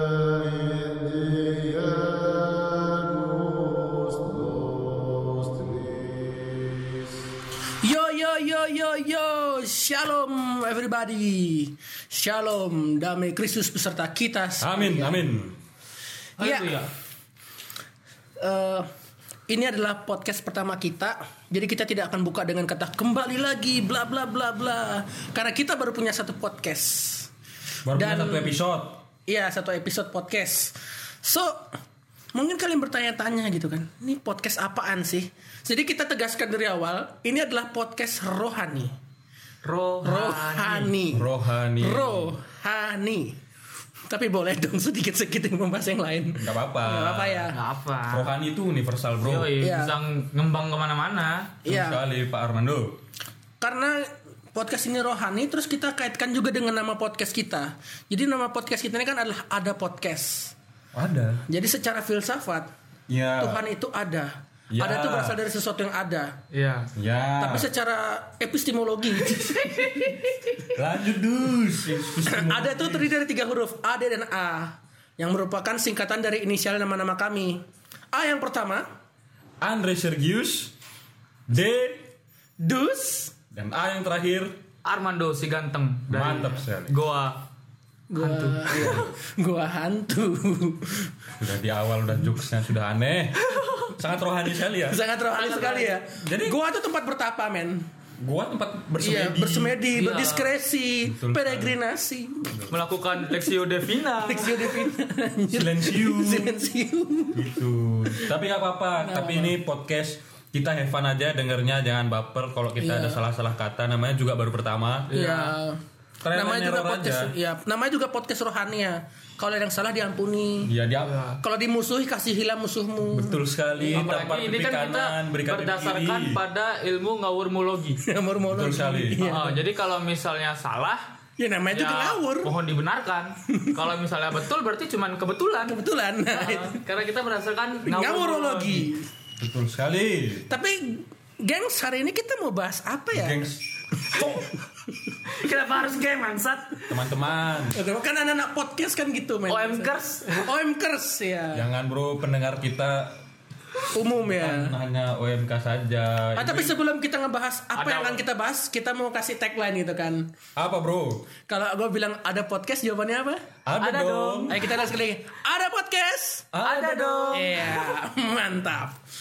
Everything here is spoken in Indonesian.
in diebus nostris. Yo yo yo yo yo, shalom everybody, shalom damai Kristus beserta kita. semua. Ya. Amin, amin. Iya. Haleluya. Eh, ini adalah podcast pertama kita, jadi kita tidak akan buka dengan kata kembali lagi, bla bla bla bla, karena kita baru punya satu podcast. Baru punya Dan- satu episode. Iya satu episode podcast. So mungkin kalian bertanya-tanya gitu kan, ini podcast apaan sih? Jadi kita tegaskan dari awal, ini adalah podcast rohani, rohani. Rohani. rohani. Tapi boleh dong sedikit-sedikit yang membahas yang lain. Gak apa-apa. Nggak apa ya? Nggak apa. Rohani itu universal, bro. Yoi, Iya. bisa ngembang kemana-mana. Betul Iya. sekali Pak Armando. Karena podcast ini rohani, terus kita kaitkan juga dengan nama podcast kita. Jadi nama podcast kita ini kan adalah ada podcast. Ada. Jadi secara filsafat Ya. Tuhan itu ada. Ya. Ada itu berasal dari sesuatu yang ada. Iya. Ya. Tapi secara epistemologi Lanjut dus. ada itu terdiri dari tiga huruf A, D, dan A yang merupakan singkatan dari inisial nama-nama kami. A yang pertama, Andre Sergius. D dus, dan A yang terakhir. Armando si ganteng dari Mantap sekali. Goa. gua hantu. gua hantu. Sudah di awal udah jokesnya sudah aneh. Sangat rohani sekali ya. Sangat rohani sekali ya. Jadi Jadi- gua tuh tempat bertapa, men. Gua tempat Iya, bersemedi. bersemedi, Iya. berdiskresi, Betul sekali. peregrinasi. Melakukan Lexio Devina. Lexio Divina. anjir. Silensium. Silensium. gitu tapi nggak apa-apa tapi ini podcast kita have fun aja dengernya jangan baper kalau kita ada salah-salah kata namanya juga baru pertama Iya. Trial Namanya and juga error podcast, aja. ya. Namanya juga podcast rohania. Kalau ada yang salah diampuni. ya dia Kalau dimusuhi kasihilah musuhmu. betul sekali tanpa Hmm. Apalagi ini pipi kan kita kanan berikan pipi berdasarkan kiri. pada ilmu ngawurmologi. Nomor betul sekali Oh, jadi kalau misalnya salah Iya. Ya namanya juga ya ngawur. mohon dibenarkan. kalau misalnya betul berarti cuman kebetulan. Kebetulan. Nah, Ah, Iya. karena kita berdasarkan Ngawurologi. betul sekali Tapi gengs hari ini kita mau bahas apa ya? gengs Cok, Iya. Kenapa harus game mansat? teman-teman Oke, kan anak-anak podcast kan gitu Oh, men. OMKers. OMKers ya. jangan bro pendengar kita Umum ya. hanya OMK saja Ah, tapi sebelum kita ngebahas apa Ada- yang akan kita bahas, kita mau kasih tagline gitu kan. apa bro Kalau gue bilang ada podcast, jawabannya apa? ada, Ada dong, Ayo kita lihat sekali. lagi. Ada podcast. Ada dong. Iya, mantap.